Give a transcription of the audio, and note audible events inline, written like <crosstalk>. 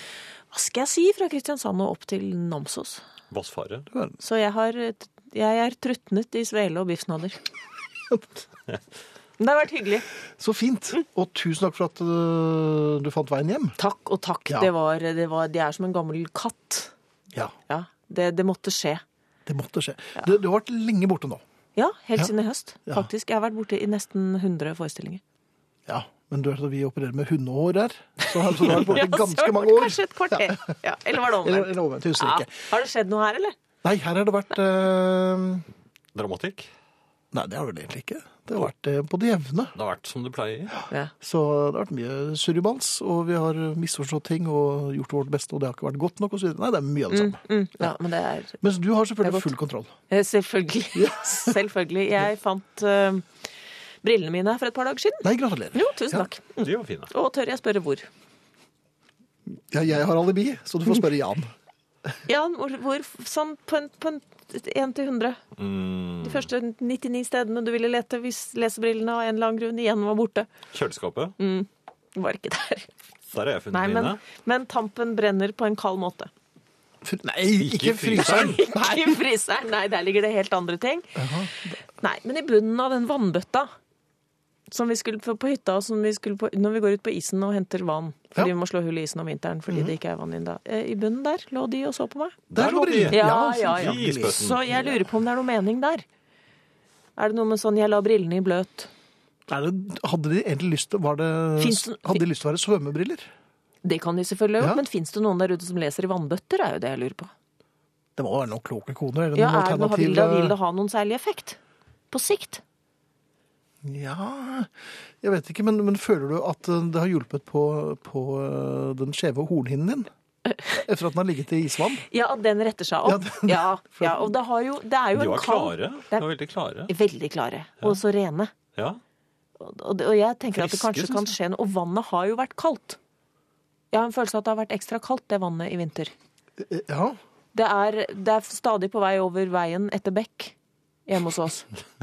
Hva skal jeg si? Fra Kristiansand og opp til Namsos. Vassfare. Så jeg har eh, t- Jeg er trutnet i svele og biffsnadder. Men det har vært hyggelig. Så fint. Og tusen takk for at øh, du fant veien hjem. Takk og takk. Ja. Det var, det var De er som en gammel katt. Ja, Ja. Det, det måtte skje. det måtte skje. Du, du har vært lenge borte nå. Ja, helt Ja. siden i høst. Ja. Faktisk. Jeg har vært borte i nesten 100 forestillinger. Ja, men du vet at vi opererer med hundehår her, så har så <laughs> <laughs> du vært borte Ja, så har ganske det mange år. Kanskje et kvarter. <laughs> Ja. Eller var det Eller, omvendt? eller omvendt, husker Ja. jeg ikke. Har det skjedd noe her, eller? Nei, her har det vært eh, Dramatikk. Nei, det har det vel egentlig ikke. Det har vært eh, på det jevne. Det har vært som det pleier. Ja. Så det har vært mye surribals, og vi har misforstått ting og gjort vårt beste, og det har ikke vært godt nok, og så videre. Nei, det er mye av det samme. Mm, ja, men det er Mens du har Det er selvfølgelig godt. full kontroll. eh, <laughs> Selvfølgelig. <laughs> Selvfølgelig. Jeg fant eh, brillene mine for et par dager siden. Nei, gratulerer. Jo, tusen takk. De var fine. Og tør jeg spørre hvor? Ja, jeg har alibi, så du får spørre <laughs> Jan. Jan, hvor, hvor sånn på en, på en 1 til 100. Mm, De første 99 stedene du ville lete hvis lesebrillene av en eller annen grunn igjen var borte. kjøleskapet. Var ikke der. Der har jeg funnet Mm. Nei, men, mine. men tampen brenner på en kald måte. Fr- Nei, ikke i fryseren! Ikke i fryseren. Nei, der ligger det helt andre ting. Nei, men i bunnen av den vannbøtta som vi skulle på, på hytta, og som vi skulle på, når vi går ut på isen og henter vann. Fordi Ja. vi må slå hull i isen om vinteren fordi det ikke er vann inne da. Eh, I bunnen der lå de og så på meg. Der Der lå lå de. brillene. Ja, ja, ja. selvfølgelig. Fy spøtten. Så jeg lurer på om det er noe mening der. Er det noe med sånn 'jeg la brillene i bløt'? Er det, hadde de egentlig lyst til, var det, Finns det- hadde de lyst til å være svømmebriller? Det kan de selvfølgelig ha gjort, Ja. men fins det noen der ute som leser i vannbøtter? er jo det jeg lurer på. Det må være noen kloke koner. Eller Ja, noen er det noe, vil, det, vil det ha noen særlig effekt? På sikt? Ja, jeg vet ikke, men, men føler du at eh, det har hjulpet på, på eh, den skjeve <laughs> hornhinnen din? Etter at den har ligget i isvann? Ja, at den retter seg Ja, opp. den- Ja, ja, og det, har jo, det er jo De en var kald klare. Det De er var veldig klare. Veldig klare, og så rene. Ja. Og, og det- og jeg tenker at det Friske, kanskje synes kan jeg. skje noe. Og vannet har jo vært kaldt. Jeg har en følelse av at det har vært ekstra kaldt, det vannet, i vinter. Eh, Ja, Det er, det er stadig på vei over veien etter bekk hjemme hos <laughs> oss.